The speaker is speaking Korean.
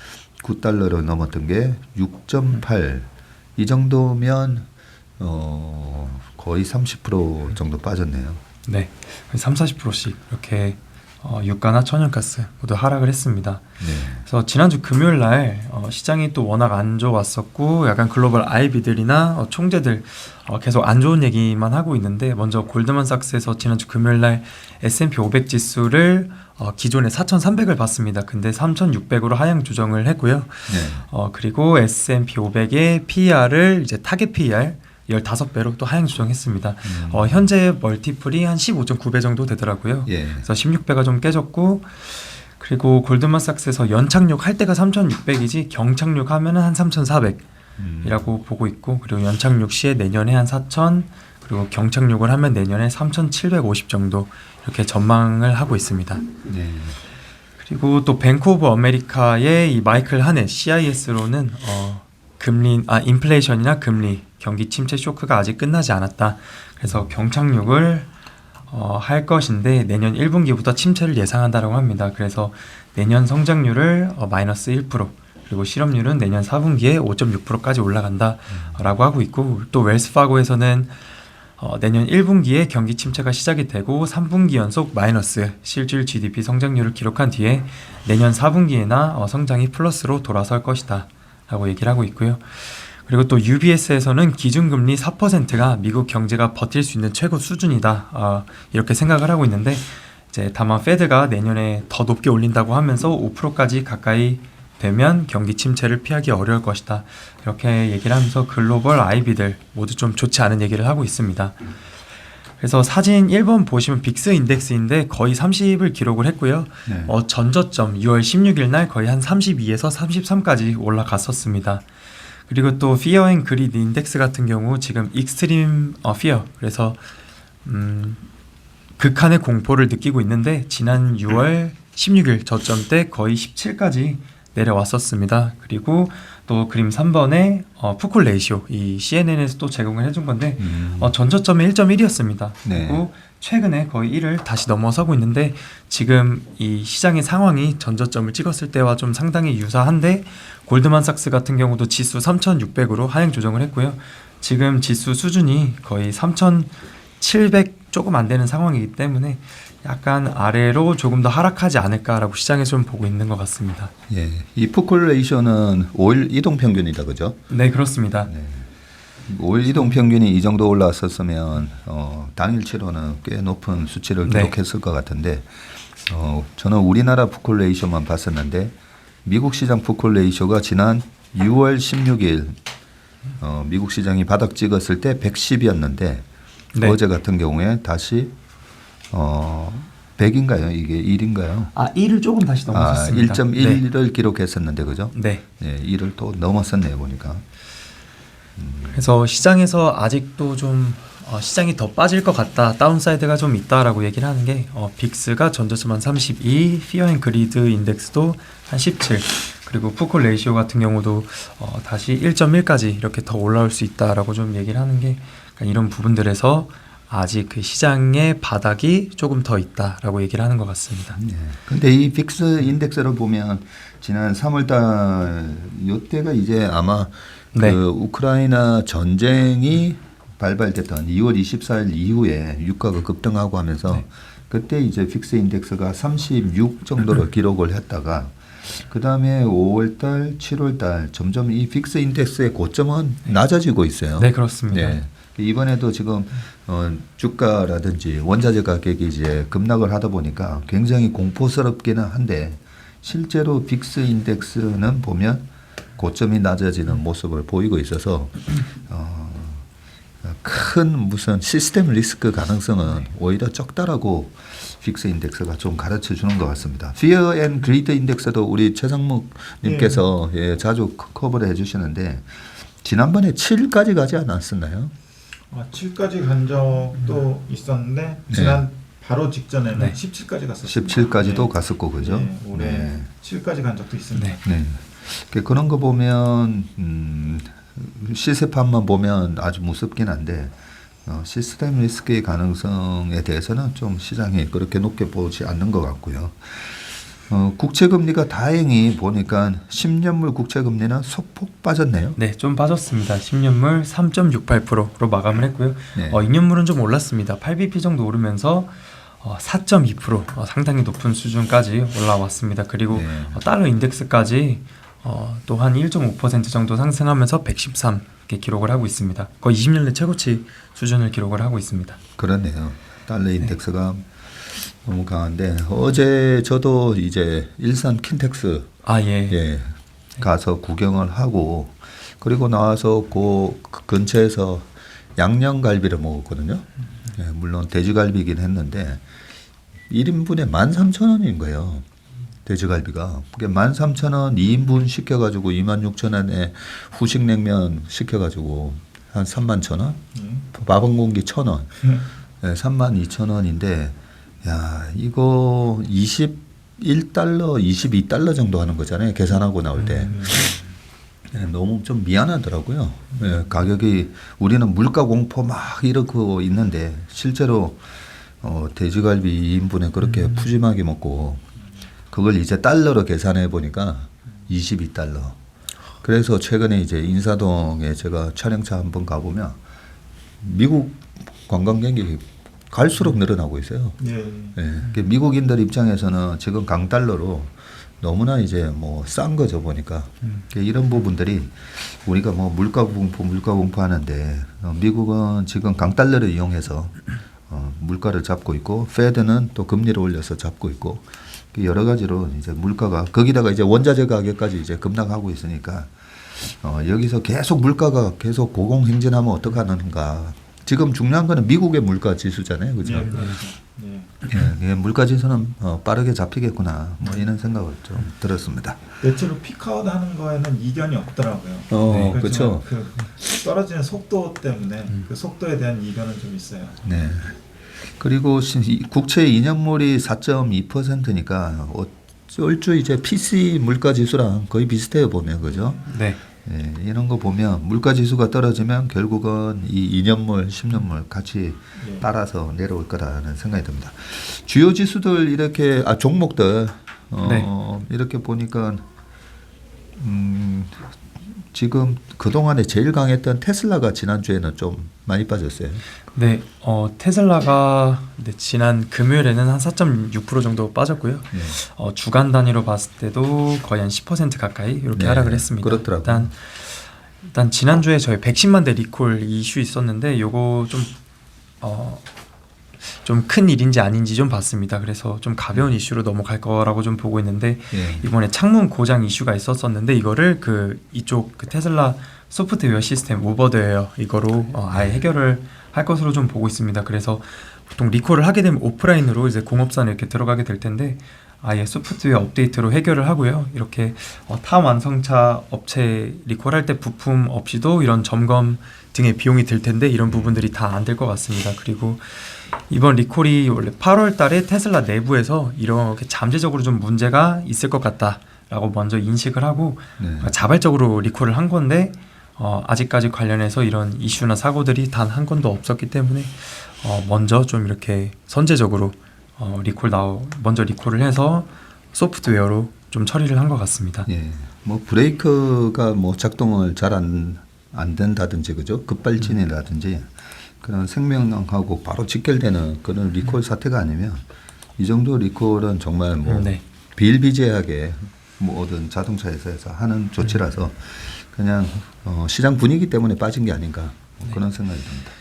9달러를 넘었던 게 6.8. 이 정도면 어 거의 30% 정도 빠졌네요. 네, 3, 40%씩 이렇게 어, 유가나 천연가스 모두 하락을 했습니다. 네. 그래서 지난주 금요일 날 어, 시장이 또 워낙 안 좋았었고 약간 글로벌 IB들이나 어, 총재들 어, 계속 안 좋은 얘기만 하고 있는데 먼저 골드만삭스에서 지난주 금요일 날 S&P 500 지수를 어, 기존에 4,300을 봤습니다. 근데 3,600으로 하향 조정을 했고요. 네. 어, 그리고 S&P 500의 PER을 이제 타겟 PER 15배로 또 하향 조정했습니다. 음. 어, 현재 멀티플이 한 15.9배 정도 되더라고요. 예. 그래서 16배가 좀 깨졌고 그리고 골드만삭스에서 연착륙 할 때가 3,600이지 경착륙 하면은 한 3,400이라고 음. 보고 있고 그리고 연착륙 시에 내년에 한 4,000 그리고 경착륙을 하면 내년에 3,750 정도 이렇게 전망을 하고 있습니다. 네. 그리고 또 뱅크 오브 아메리카의 이 마이클 하네 CIS로는 어, 금리 아 인플레이션이나 금리 경기 침체 쇼크가 아직 끝나지 않았다. 그래서 경착륙을 어, 할 것인데 내년 1분기부터 침체를 예상한다라고 합니다. 그래서 내년 성장률을 어, 마이너스 1% 그리고 실업률은 내년 4분기에 5.6%까지 올라간다라고 하고 있고 또 웰스 파고에서는 어, 내년 1분기에 경기 침체가 시작이 되고 3분기 연속 마이너스 실질 GDP 성장률을 기록한 뒤에 내년 4분기에나 어, 성장이 플러스로 돌아설 것이다 라고 얘기를 하고 있고요. 그리고 또 UBS에서는 기준금리 4%가 미국 경제가 버틸 수 있는 최고 수준이다 어, 이렇게 생각을 하고 있는데 이제 다만 페드가 내년에 더 높게 올린다고 하면서 5%까지 가까이 되면 경기 침체를 피하기 어려울 것이다 이렇게 얘기를 하면서 글로벌 IB들 모두 좀 좋지 않은 얘기를 하고 있습니다. 그래서 사진 1번 보시면 빅스 인덱스인데 거의 30을 기록을 했고요. 네. 어, 전저점 6월 16일 날 거의 한 32에서 33까지 올라갔었습니다. 그리고 또 Fear and Greed 인덱스 같은 경우 지금 익스트림 어, Fear 그래서 음, 극한의 공포를 느끼고 있는데 지난 6월 16일 저점 때 거의 17까지 내려왔었습니다. 그리고 또 그림 3번에 어, 푸콜 레이시오 이 CNN에서 또 제공을 해준 건데 음. 어, 전저점이 1.1이었습니다. 네. 그리고 최근에 거의 1을 다시 넘어서고 있는데 지금 이 시장의 상황이 전저점을 찍었을 때와 좀 상당히 유사한데 골드만삭스 같은 경우도 지수 3,600으로 하향 조정을 했고요. 지금 지수 수준이 거의 3,700 조금 안 되는 상황이기 때문에 약간 아래로 조금 더 하락하지 않을까라고 시장에서 좀 보고 있는 것 같습니다. 예. 이 포콜레이션은 5일 이동 평균이다 그죠? 네 그렇습니다. 네. 5일 이동 평균이 이 정도 올라왔었으면 어, 당일치로는 꽤 높은 수치를 네. 기록했을 것 같은데 어, 저는 우리나라 포콜레이션만 봤었는데 미국 시장 푸콜 레이쇼가 지난 6월 16일 어, 미국 시장이 바닥 찍었을 때 110이었는데 네. 어제 같은 경우에 다시 어 100인가요? 이게 1인가요? 아 1을 조금 다시 아, 넘어섰습니다. 1.1을 기록했었는데 그죠? 네. 예, 1을 또 넘었었네요 보니까. 그래서 시장에서 아직도 좀 어, 시장이 더 빠질 것 같다, 다운사이드가 좀 있다라고 얘기를 하는 게 어, 빅스가 전저점한 32, 피어 앤 그리드 인덱스도 한 17, 그리고 푸콜 레이시오 같은 경우도 어, 다시 1.1까지 이렇게 더 올라올 수 있다라고 좀 얘기를 하는 게 그러니까 이런 부분들에서 아직 그 시장의 바닥이 조금 더 있다라고 얘기를 하는 것 같습니다. 예. 근데 이 빅스 인덱스를 보면 지난 3월달 요때가 이제 아마 네. 그 우크라이나 전쟁이 발발됐던 2월 24일 이후에 유가가 급등하고 하면서 네. 그때 이제 빅스 인덱스가 36 정도로 기록을 했다가 그 다음에 5월달, 7월달 점점 이 빅스 인덱스의 고점은 낮아지고 있어요. 네, 그렇습니다. 네. 이번에도 지금 어, 주가라든지 원자재 가격이 이제 급락을 하다 보니까 굉장히 공포스럽기는 한데 실제로 빅스 인덱스는 보면 고점이 낮아지는 모습을 보이고 있어서 어, 큰 무슨 시스템 리스크 가능성은 오히려 적다라고 빅스 인덱스가 좀 가르쳐 주는 것 같습니다. Fear and Greed 인덱스도 우리 최상묵님께서 예, 자주 커- 커버를 해주시는데 지난번에 7까지 가지 않았었나요? 아, 7까지 간 적도 있었는데 지난 바로 직전에는 네. 17까지 갔었어요. 17까지도 갔었고 그죠? 네, 올해 네. 7까지 간 적도 있습니다. 네. 네. 그- 그런 거 보면 음, 시세판만 보면 아주 무섭긴 한데 어, 시스템 리스크의 가능성에 대해서는 좀 시장이 그렇게 높게 보지 않는 것 같고요. 어, 국채 금리가 다행히 보니까 10년물 국채 금리는 소폭 빠졌네요. 네, 좀 빠졌습니다. 10년물 3.68%로 마감을 했고요. 네. 어, 2년물은 좀 올랐습니다. 8bp 정도 오르면서 어, 4.2% 어, 상당히 높은 수준까지 올라왔습니다. 그리고 네. 어, 달러 인덱스까지 어, 또한 1.5% 정도 상승하면서 113 이렇게 기록을 하고 있습니다. 거의 20년 내 최고치 수준을 기록을 하고 있습니다. 그렇네요. 달러 인덱스가 너무 강한데 어제 저도 이제 일산 킨텍스 아 예. 예, 가서 구경을 하고 그리고 나와서 그 근처에서 양념갈비를 먹었거든요. 예, 물론 돼지갈비긴 했는데 1인분에 13,000원인 거예요. 돼지갈비가. 그게 13,000원 2인분 시켜 가지고 26,000원에 후식 냉면 시켜 가지고 한 31,000원? 네. 밥한 공기 1,000원. 네, 32,000원인데 야 이거 21달러, 22달러 정도 하는 거잖아요. 계산하고 나올 때. 네, 너무 좀 미안하더라고요. 네, 가격이 우리는 물가 공포 막 이러고 있는데 실제로 어, 돼지갈비 2인분에 그렇게 푸짐하게 먹고 그걸 이제 달러로 계산해 보니까 22달러. 그래서 최근에 이제 인사동에 제가 촬영차 한번 가보면 미국 관광객이 갈수록 늘어나고 있어요. 예. 예, 그 미국인들 입장에서는 지금 강달러로 너무나 이제 뭐 싼 거죠 보니까 그 이런 부분들이 우리가 뭐 물가 공포 물가 공포 하는데 어, 미국은 지금 강달러를 이용해서 어, 물가를 잡고 있고 페드는 또 금리를 올려서 잡고 있고 그 여러 가지로 이제 물가가 거기다가 이제 원자재 가격까지 이제 급락하고 있으니까 어, 여기서 계속 물가가 계속 고공행진하면 어떡하는가 지금 중요한 거는 미국의 물가 지수잖아요 그죠? 네, 그렇죠. 네. 예, 예, 물가 지수는 어, 빠르게 잡히겠구나 뭐 이런 생각을 좀 들었습니다. 대체로 피크아웃 하는 거에는 이견이 없더라고요. 어, 네, 그렇죠. 그 떨어지는 속도 때문에 음. 그 속도에 대한 이견은 좀 있어요. 네. 그리고 국채 2년물이 4.2%니까 얼추 이제 PC 물가 지수랑 거의 비슷해요 보면 그죠? 네. 예, 이런 거 보면 물가 지수가 떨어지면 결국은 이 2년물, 10년물 같이 예. 따라서 내려올 거라는 생각이 듭니다. 주요 지수들 이렇게 아 종목들 어, 이렇게 보니까 음, 지금 그 동안에 제일 강했던 테슬라가 지난 주에는 좀 많이 빠졌어요. 네, 어, 테슬라가 네, 지난 금요일에는 한 4.6% 정도 빠졌고요. 예. 어, 주간 단위로 봤을 때도 거의 한 10% 가까이 이렇게 네, 하락을 했습니다. 그렇더라고요. 일단 일단 지난주에 저희 110만 대 리콜 이슈 있었는데 요거 좀 어, 좀 큰 일인지 아닌지 좀 봤습니다. 그래서 좀 가벼운 이슈로 넘어갈 거라고 좀 보고 있는데 예. 이번에 창문 고장 이슈가 있었었는데 이거를 그 이쪽 그 테슬라 소프트웨어 시스템 오버드웨어 이거로 어, 아예 해결을 할 것으로 좀 보고 있습니다. 그래서 보통 리콜을 하게 되면 오프라인으로 이제 공업사는 이렇게 들어가게 될 텐데 아예 소프트웨어 업데이트로 해결을 하고요. 이렇게 어, 타 완성차 업체 리콜할 때 부품 없이도 이런 점검 등의 비용이 들 텐데 이런 부분들이 다 안 될 것 같습니다. 그리고 이번 리콜이 원래 8월 달에 테슬라 내부에서 이렇게 잠재적으로 좀 문제가 있을 것 같다라고 먼저 인식을 하고 네. 자발적으로 리콜을 한 건데 어, 아직까지 관련해서 이런 이슈나 사고들이 단 한 건도 없었기 때문에 어, 먼저 좀 이렇게 선제적으로 어, 리콜 나오 먼저 리콜을 해서 소프트웨어로 좀 처리를 한 것 같습니다. 예. 뭐 브레이크가 뭐 작동을 잘 안 안 된다든지 그죠? 급발진이라든지 그런 생명하고 바로 직결되는 그런 리콜 사태가 아니면 이 정도 리콜은 정말 뭐 음, 네. 비일비재하게 모든 자동차에서 하는 조치라서 그냥 어, 시장 분위기 때문에 빠진 게 아닌가 뭐 그런 생각이 듭니다.